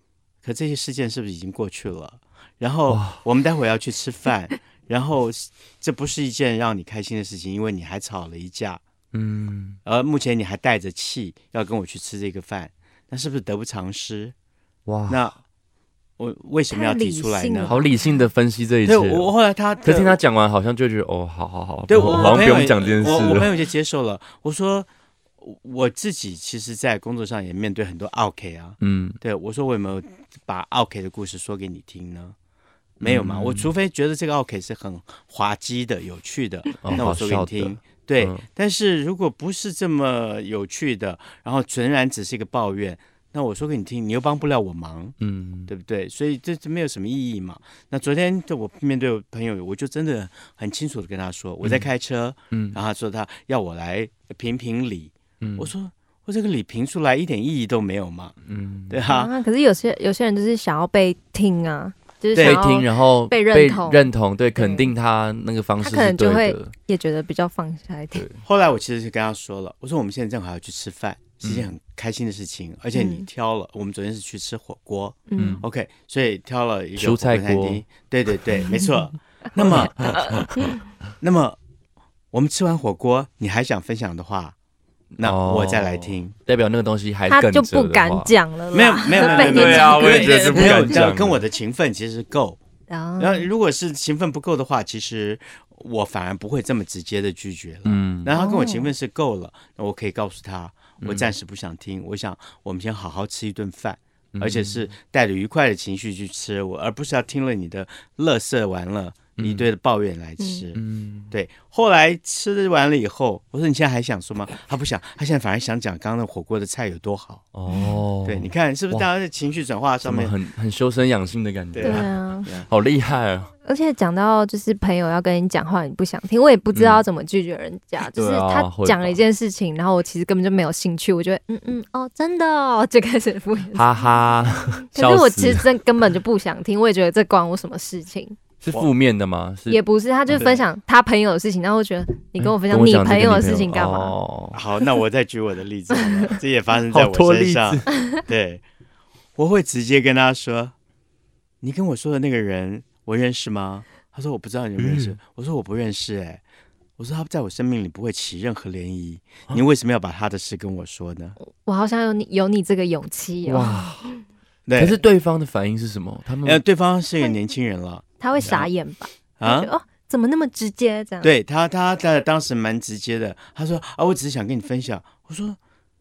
可这些事件是不是已经过去了？然后我们待会要去吃饭，然后这不是一件让你开心的事情，因为你还吵了一架，嗯，而目前你还带着气要跟我去吃这个饭，那是不是得不偿失？哇，那我为什么要提出来太理性呢了？啊好理性的分析这一切对，哦。我我后来他，可是听他对讲完，好像就觉得哦，好好好，对我我好像不朋友用也讲这件事我我朋了。友就接受了。我说我我自己其实，在工作上也面对很多 OK 啊。嗯，对我说我有没有把 OK 的故事说给你听呢？没有嘛，我嗯除非觉得这个 OK 是很滑稽的、有趣的，哦那我说给你好笑听的。对，嗯但是如果不是这么有趣的，然后纯然只是一个抱怨，那我说给你听，你又帮不了我忙。嗯，对不对？所以这这没有什么意义嘛。那昨天就我面对我朋友，我就真的很清楚的跟他说，我在开车，嗯然后他说他要我来评评理，嗯我说我这个理评出来一点意义都没有嘛，嗯，对啊，啊，可是有些有些人就是想要被听啊，就是想被要听，然后被认同认同，对，对肯定他那个方式他可是能就对会的。也觉得比较放下一点。后来我其实是跟他说了，我说我们现在正好要去吃饭，是嗯一件很开心的事情，而且你嗯挑了，我们昨天是去吃火锅嗯， ，OK，所以挑了一个蔬菜火餐锅厅，对对对，没错。那么，那么我们吃完火锅，你还想分享的话，那哦我再来听。代表那个东西还他梗就着不的敢话，讲了啦，没有没有没有被没 你有，对啊讲我也觉得是对不敢没有讲的跟我的情分其实够。 然然后后如果是情分不够的话，其实我反而不会这么直接的拒绝了。嗯，然后他跟我情分是够了，那我可以告诉他，我暂时不想听，我想我们先好好吃一顿饭，嗯而且是带着愉快的情绪去吃，我而不是要听了你的乐色完了。一堆的抱怨来吃，嗯，对。后来吃完了以后，我说你现在还想说吗？啊他不想，他现在反而想讲刚刚那火锅的菜有多好。哦，对，你看是不是哇大家在情绪转化怎上么面很很修身养性的感对对觉，啊，好厉害哦。而且讲到就是朋友要跟你讲话，你不想听，我也不知道怎么拒绝人家。 就是嗯对啊他讲了一件事情，然后我其实根本就没有兴趣，我觉得嗯嗯哦，真的哦，就开始敷衍。哈哈，可是笑我死其实真根本就不想听，我也觉得这关我什么事情，是负面的吗？ 是也不是。他就是分享他朋友的事情，然后我觉得你跟我嗯分享你朋友的事情干嘛？嘛？好，那我再举我的例子好了，这也发生在好多我例身子上。对，我会直接跟他说：“你跟我说的那个人，我认识吗？”他说：“我不知道你认不认嗯识。我说：“我不认识。”哎，我说他在我生命里不会起任何涟漪，啊你为什么要把他的事跟我说呢？我好像有你有你这个勇气哦。哇！对，可是对方的反应是什么？他呃，们对方是一个年轻人了他会傻眼吧？啊就，哦，怎么那么直接这样？对他，他他当时蛮直接的，他说啊，我只是想跟你分享。我说